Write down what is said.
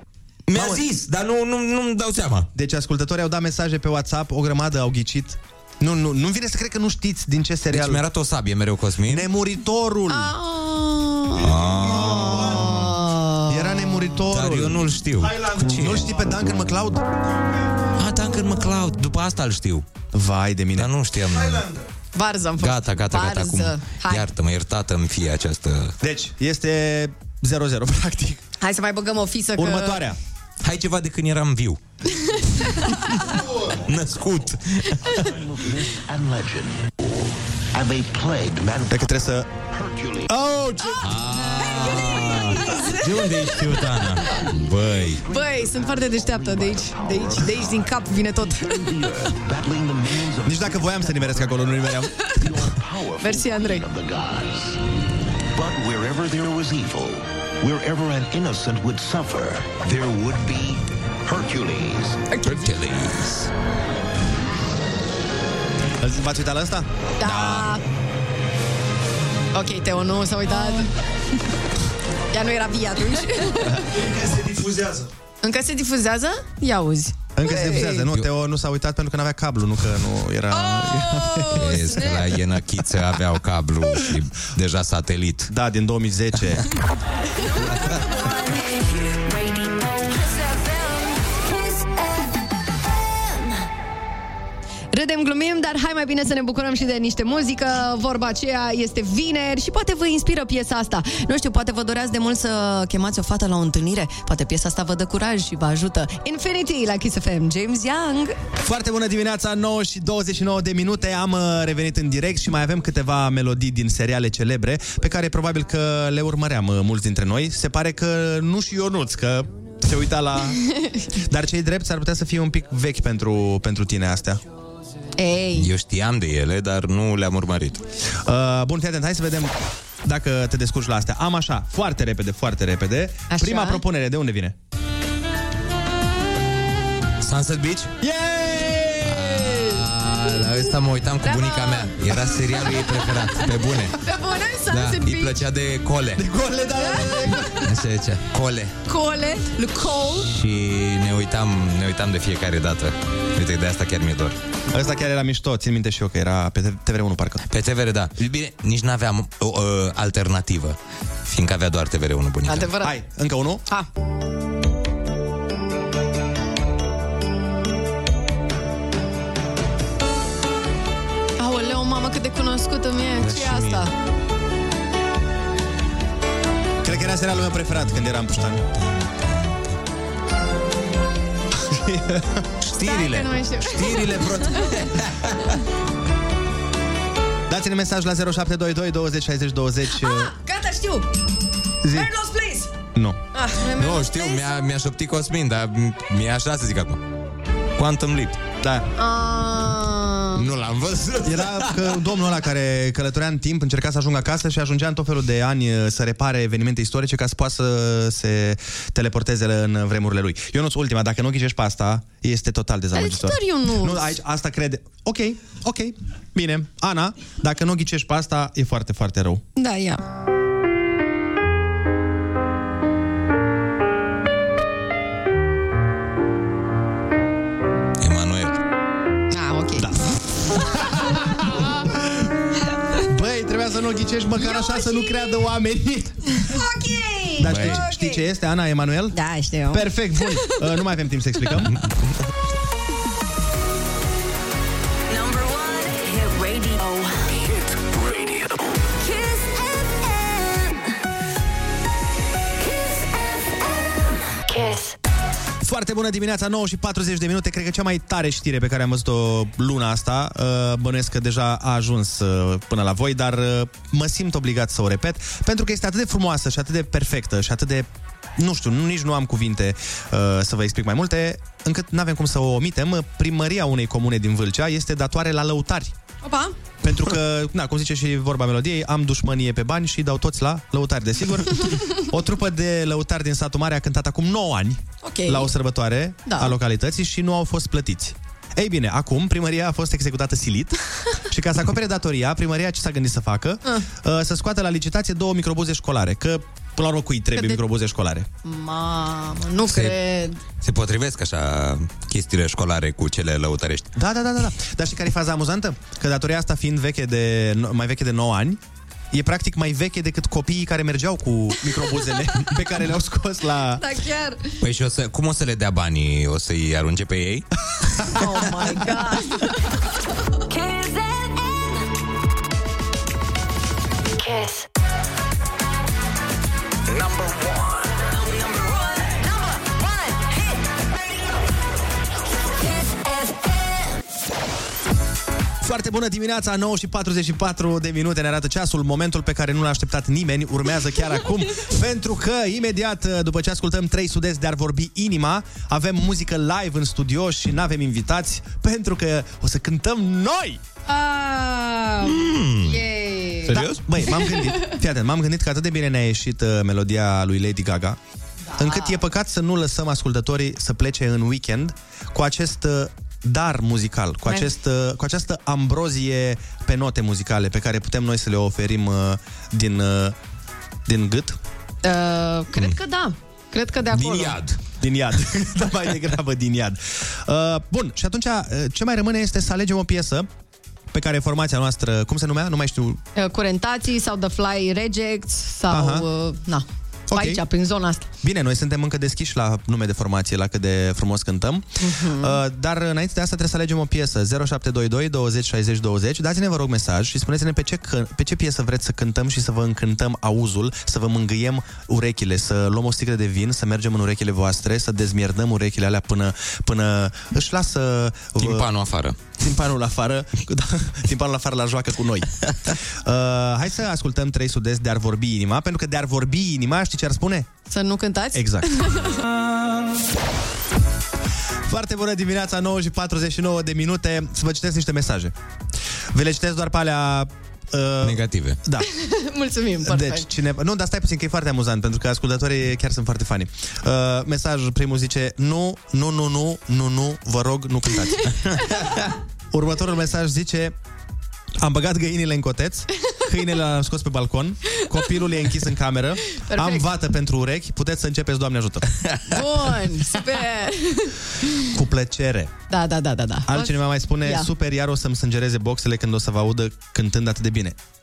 Mi-a zis, dar nu, nu, nu-mi dau seama. Deci ascultătorii au dat mesaje pe WhatsApp, o grămadă au ghicit. Nu, nu, nu vine să cred că nu știți din ce serial. Deci mi arată o sabie mereu, Cosmin. Nemuritorul. Ah, Ah. Era nemuritorul. Dar eu nu-l știu. Nu-l știi pe Duncan MacLeod? A, Duncan MacLeod, după asta îl știu. Vai de mine. Dar nu știam. Varză am făcut. Gata, gata, gata, Varză. acum. Hai. Iartă-mă, iertată-mi fie această... Deci, este 0-0, practic. Hai să mai băgăm o fisă Următoarea. Hai ceva de când eram viu. Născut. And legend. And they played man. Cred că trebuie să... Oh, ce... De unde ești știut, Ana? Băi. că... Băi, sunt foarte deșteaptă de aici, de aici, de aici din cap vine tot. Nici dacă voiam să nimeresc acolo, nu nimeream. Mersi, of Andrei. the gods. But wherever there was evil, wherever an innocent would suffer, there would be Hercules. Hercules. V-ați uitat la asta? Da. Ok, Teo nu s-a uitat. Ea nu era vie atunci. Se difuzează. Încă se difuzează? Ia uzi. Încă se difuzează, nu? Teo nu s-a uitat pentru că n-avea cablu, nu că nu era... Vezi că la Ienachiță aveau cablu și deja satelit. Da, din 2010. Râdem, glumim, dar hai mai bine să ne bucurăm și de niște muzică. Vorba aceea este vineri și poate vă inspiră piesa asta. Nu știu, poate vă doreați de mult să chemați o fată la o întâlnire. Poate piesa asta vă dă curaj și vă ajută. Infinity la Kiss FM, James Young. Foarte bună dimineața, 9 și 29 de minute, am uh, revenit în direct și mai avem câteva melodii din seriale celebre pe care probabil că le urmăream uh, mulți dintre noi. Se pare că nu și Ionuț, că se uita la... Dar cei drept s-ar putea să fie un pic vechi pentru, pentru tine astea. Ei. Eu știam de ele, dar nu le-am urmărit. Uh, bun, fii atent, hai să vedem dacă te descurci la astea. Am așa, foarte repede, foarte repede. Așa. Prima propunere, de unde vine? Sunset Beach? Yeah! Ah, La ăsta mă uitam cu bunica mea. Era serialul ei preferat, pe bune. Pe bune să Da, se îi plăcea de cole. Gole, da, Așa zicea, cole. Cole, Cole. Și ne uitam, ne uitam de fiecare dată. Uite, de asta chiar mi-e dor. Ăsta chiar era mișto, țin minte și eu că era pe TVR1 parcă. Pe TVR, da. Bine, nici n-aveam o, o, alternativă, fiindcă avea doar TVR1 bunica. Adevărat. Hai, încă unul? Ha. Aoleu, mamă, cât de cunoscută mie. ce e asta? Cred că era serialul meu preferat când eram puștan. Știrile. Știrile prost. Dați-ne mesaj la 0722 20 60 20 ah! Gata, știu. Zi. Very lost place. Nu. Ah, nu e Very Nu, Lost știu, Place? mi-a, mi-a șoptit Cosmin, dar mi-e așa să zic acum. Quantum Leap. Da. Ah. Nu l-am văzut. Era că domnul ăla care călătorea în timp încerca să ajungă acasă și ajungea în tot felul de ani uh, să repare evenimente istorice ca să poată să se teleporteze în vremurile lui. Eu nu ultima, dacă nu ghicești pe asta, este total dezamăgitor. Dar eu nu. Nu, aici, asta crede. Ok, ok, bine. Ana, dacă nu ghicești pe asta, e foarte, foarte rău. Da, ia. Emanuel. Ah, ok. Da. Băi, trebuia să nu ghicești măcar așa să nu creadă oamenii. ok! Dar știi, știi ce este, Ana Emanuel? Da, știu. Perfect, bun. Uh, nu mai avem timp să explicăm. Foarte bună dimineața, 9 și 40 de minute. Cred că cea mai tare știre pe care am văzut-o luna asta, uh, bănuiesc că deja a ajuns uh, până la voi, dar uh, mă simt obligat să o repet, pentru că este atât de frumoasă și atât de perfectă și atât de nu știu, nu- nici nu am cuvinte uh, să vă explic mai multe, încât nu avem cum să o omitem. Primăria unei comune din Vâlcea este datoare la lăutari. Opa! Pentru că, na, cum zice și vorba melodiei, am dușmănie pe bani și dau toți la lăutari, desigur. O trupă de lăutari din satul mare a cântat acum 9 ani Ok. la o sărbătoare Da. a localității și nu au fost plătiți. Ei bine, acum primăria a fost executată silit și Ah. ca să acopere datoria, primăria ce s-a gândit să facă? Uh, Să scoată la licitație două microbuze școlare, că Până la urmă, cui trebuie microbuze școlare? Mamă, nu Se... cred. Se potrivesc așa chestiile școlare cu cele lăutărești. Da, da, da, da, da. Dar știi care e faza amuzantă? Că datoria asta fiind veche de, no- mai veche de 9 ani, e practic mai veche decât copiii care mergeau cu microbuzele pe care le-au scos la... Da, chiar. Păi și o să, cum o să le dea banii? O să-i arunce pe ei? Oh my god. Kiss. Number one. Number one. Number one hit. Kiss FM. Foarte bună dimineața, 9 și 44 de minute ne arată ceasul, momentul pe care nu l-a așteptat nimeni, urmează chiar acum, pentru că imediat uh, după ce ascultăm 3 studenți de-ar vorbi inima, avem muzică live în studio și n-avem invitați, pentru că o să cântăm noi! Ah, Mm. Yay. Da, băi, m-am gândit, fii atent, m-am gândit că atât de bine ne-a ieșit uh, melodia lui Lady Gaga, da. încât e păcat să nu lăsăm ascultătorii să plece în weekend cu acest uh, dar muzical, cu, Ne. acest, uh, cu această ambrozie pe note muzicale pe care putem noi să le oferim uh, din, uh, din gât. Uh, Mm. cred că da. Cred că de acolo. Din iad, dar mai degrabă din iad. Uh, bun, și atunci uh, ce mai rămâne este să alegem o piesă pe care formația noastră, cum se numea? Nu mai știu, Uh, Curentații sau The Fly Rejects Aha. sau... Uh, na. Ok. Okay. Aici, prin zona asta. Bine, noi suntem încă deschiși la nume de formație, la cât de frumos cântăm. Uh, Dar înainte de asta trebuie să alegem o piesă. 0722 20 60 20. Dați-ne, vă rog, mesaj și spuneți-ne pe ce, că- pe ce piesă vreți să cântăm și să vă încântăm auzul, să vă mângâiem urechile, să luăm o sticlă de vin, să mergem în urechile voastre, să dezmierdăm urechile alea până, până își lasă... Timpanul afară. Timpanul afară, da, timpanul afară la joacă cu noi. Uh, hai să ascultăm trei sudezi de-ar vorbi inima, pentru că de-ar vorbi inima, știi ce ar spune? Să nu cântați? Exact. Foarte bună dimineața, 9 și 49 de minute. Să vă citesc niște mesaje. Vi le citesc doar pe alea... Uh, Negative. Da. Mulțumim, perfect. Deci, cine... Nu, dar stai puțin, că e foarte amuzant, pentru că ascultătorii chiar sunt foarte fani. Uh, mesajul primul zice, nu, nu, nu, nu, nu, nu, vă rog, nu cântați. Următorul mesaj zice, am băgat găinile în coteț, câinele l-am scos pe balcon, copilul e închis în cameră, Perfect. am vată pentru urechi, puteți să începeți, Doamne ajută. Bun, super. Cu plăcere. Da, da, da, da, da. Altcineva mai spune, Ia. super, iar o să-mi sângereze boxele când o să vă audă cântând atât de bine.